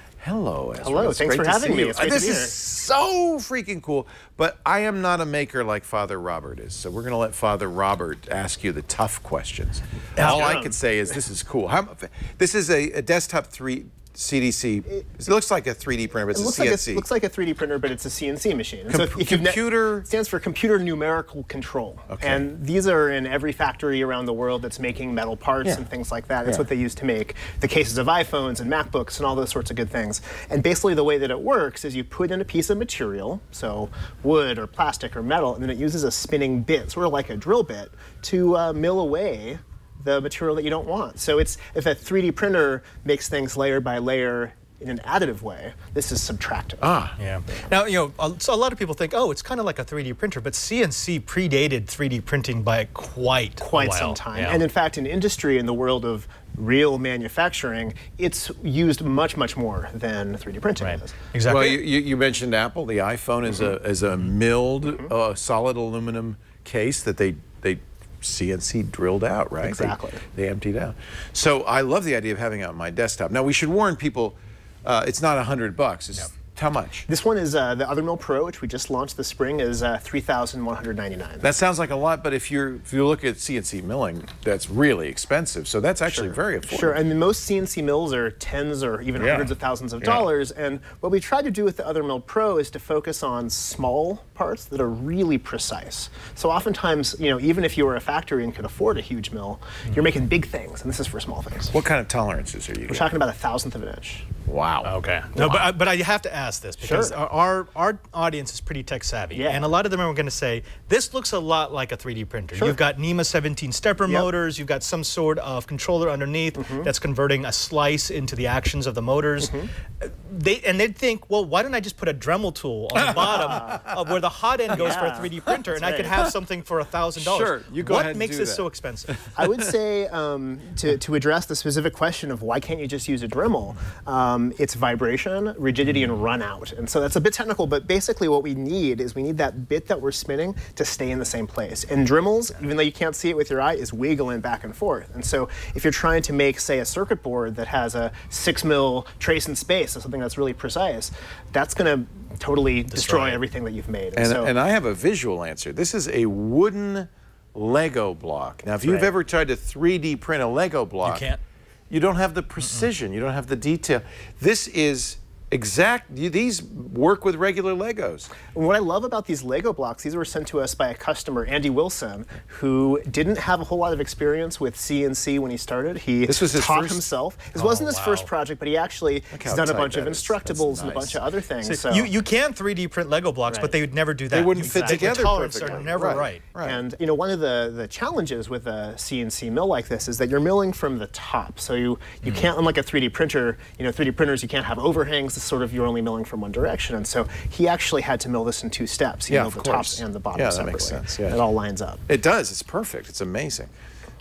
Hello, Ezra. Hello, It's thanks for having me. you. Great this is so freaking cool. But I am not a maker like Father Robert is, so we're going to let Father Robert ask you the tough questions. All I can say is this is cool. How, this is a, a desktop three CDC. It, looks like a 3D printer, but it's It looks a like CNC. a, looks like a 3D printer, but it's a CNC machine. And Com- if you've ne- computer- it stands for computer numerical control. Okay. And these are in every factory around the world that's making metal parts Yeah. and things like that. That's Yeah. what they use to make the cases of iPhones and MacBooks and all those sorts of good things. And basically, the way that it works is you put in a piece of material, so wood or plastic or metal, and then it uses a spinning bit, sort of like a drill bit, to uh, mill away the material that you don't want. So it's if a 3D printer makes things layer by layer in an additive way, this is subtractive. ah, Yeah. Now, you know, a- so a lot of people think, oh, it's kind of like a 3D printer, but CNC predated 3D printing by quite quite a while. some time. Yeah. And in fact, in industry, in the world of real manufacturing, it's used much, much more than 3D printing right. is. Exactly. Well, you, you you mentioned Apple. The iPhone is a is a milled uh, solid aluminum case that they they CNC drilled out, right? Exactly. They, emptied out. So I love the idea of having it on my desktop. Now we should warn people, uh, it's not a hundred bucks. It's how much? This one is uh, the Other Mill Pro, which we just launched this spring, is uh, 3,199. That sounds like a lot, but if you're if you look at CNC milling, that's really expensive. So that's actually very affordable. Sure, and most CNC mills are tens or even Yeah. hundreds of thousands of Yeah. dollars. And what we tried to do with the Other Mill Pro is to focus on small parts that are really precise. So oftentimes, you know, even if you were a factory and could afford a huge mill, you're making big things, and this is for small things. What kind of tolerances are you? We're getting? talking about a thousandth of an inch. Wow. Okay. No, but I, but I have to ask this because Sure. our, our our audience is pretty tech savvy, Yeah. and a lot of them are going to say this looks a lot like a 3D printer. You've got NEMA 17 stepper Yep. motors. You've got some sort of controller underneath Mm-hmm. that's converting a slice into the actions of the motors. Uh, They and they'd think, well, why don't I just put a Dremel tool on the bottom of where the hot end goes for a 3D printer, and I could have something for a thousand dollars. Sure, you go What makes this that. so expensive? I would say um, to, to address the specific question of why can't you just use a Dremel, um, it's vibration, rigidity, and run out. And so that's a bit technical, but basically what we need is we need that bit that we're spinning to stay in the same place. And Dremels, even though you can't see it with your eye, is wiggling back and forth. And so if you're trying to make, say, a circuit board that has a six mil trace in space, or something that's really precise, that's going to totally destroy, it. everything that you've made. And, so, and I have a visual answer. This is a wooden Lego block. Now, if you've right. ever tried to 3D print a Lego block, you can't. You don't have the precision. You don't have the detail. This is exact. These work with regular Legos. And what I love about these Lego blocks, these were sent to us by a customer, Andy Wilson, who didn't have a whole lot of experience with CNC when he started. He This was his taught first- himself. This wasn't his wow. first project, but he actually how has done a bunch of that is. That's Instructables and a bunch of other things. So, You you can 3D print Lego blocks, but they would never do that. They wouldn't You- fit the together tolerances are never Right. right. Right. And you know, one of the, the challenges with a CNC mill like this is that you're milling from the top. So you, you Hmm. can't, unlike a 3D printer, you know, 3D printers you can't have overhangs. It's sort of you're only milling from one direction. And so he actually had to mill this in two steps. He Yeah, milled of the course. tops and the bottom Yeah, that separately. makes sense, yeah. It all lines up. It does. It's perfect. It's amazing.